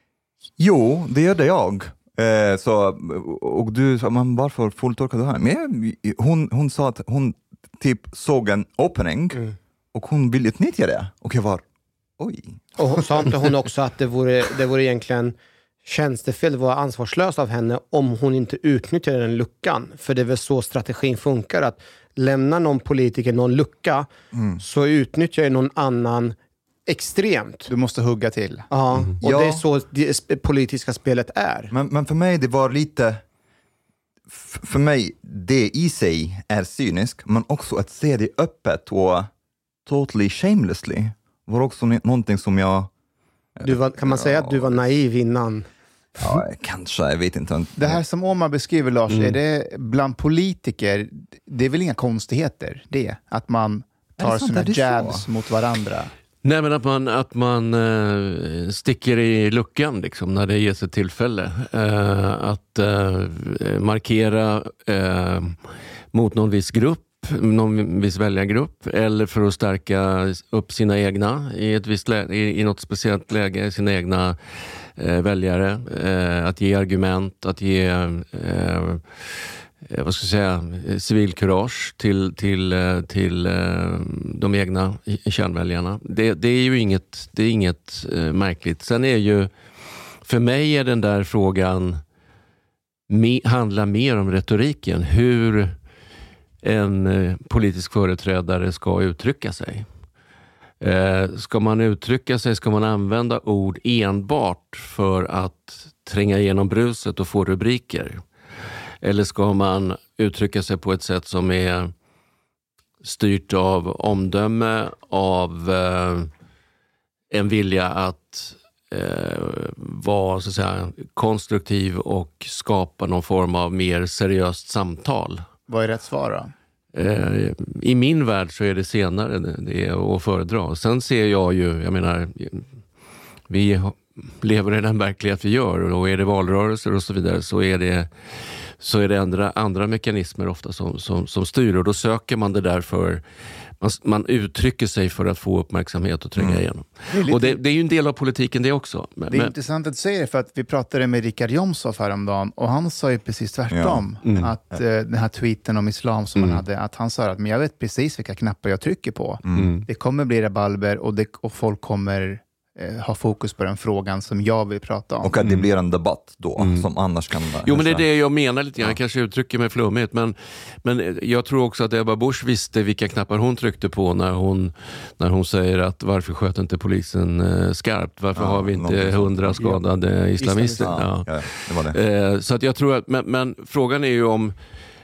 Jo, det gjorde jag. Eh, så, och du sa, men varför fulltolkar du här? Men hon, hon sa att hon typ såg en opening och hon ville utnyttja det. Och jag var, oj. Och hon- sa inte hon också att det vore, det vore egentligen tjänstefel, det var ansvarslöst av henne om hon inte utnyttjade den luckan. För det är väl så strategin funkar, att lämna någon politiker någon lucka så utnyttjar någon annan extremt. Du måste hugga till. Ja, och Ja. det är så det politiska spelet är. Men, men för mig det var lite, för mig det i sig är cyniskt, men också att se det öppet och totally shamelessly var också någonting som jag, Du var, kan man säga att du var naiv innan? ja, kanske, jag vet inte. Det här som Omar beskriver Lars, Mm. är det bland politiker, det är väl inga konstigheter det? Att man tar sina det så? jabs mot varandra? Nej, men att man, att man äh, sticker i luckan liksom, när det ges ett tillfälle. Äh, att äh, markera mot någon viss grupp, någon viss väljargrupp eller för att stärka upp sina egna i, ett visst lä- i, i något speciellt läge, sina egna väljare. Att ge argument, att ge Eh, vad ska jag säga, eh, civilkurage till, till, eh, till de egna kärnväljarna. Det, det är ju inget, det är inget märkligt. Sen är ju, för mig är den där frågan handlar mer om retoriken. Hur en politisk företrädare ska uttrycka sig. Ska man uttrycka sig, ska man använda ord enbart för att tränga igenom bruset och få rubriker? Eller ska man uttrycka sig på ett sätt som är styrt av omdöme, av eh, en vilja att eh, vara så att säga, konstruktiv och skapa någon form av mer seriöst samtal? Vad är rätt svar då? Eh, I min värld så är det senare det- är att föredra. Sen ser jag ju, jag menar, vi lever i den verklighet vi gör och är det valrörelser och så vidare så är det, så är det andra, andra mekanismer ofta som, som, som styr och då söker man det där för man, man uttrycker sig för att få uppmärksamhet och tränga igenom. Det är lite- Och det, det är ju en del av politiken det också. Men, Det är men- intressant att du säger det, för att vi pratade med Richard Jomshof häromdagen och han sa ju precis tvärtom. Ja. Mm. Att eh, den här tweeten om islam som Mm. han hade, att han sa att men jag vet precis vilka knappar jag trycker på. Mm. Det kommer bli rabalber och, det, och folk kommer eh, ha fokus på den frågan som jag vill prata om. Och att det blir en debatt då, Mm. som annars kan... Jo, men det är det jag menar lite grann. Jag kanske uttrycker mig flummigt. Men, men jag tror också att Ebba Busch visste vilka knappar hon tryckte på när hon, när hon säger att varför sköt inte polisen eh, skarpt? Varför Ja, har vi inte hundra skadade islamister? Ja, Ja. ja, det var det. Eh, så att jag tror att, men, men frågan är ju om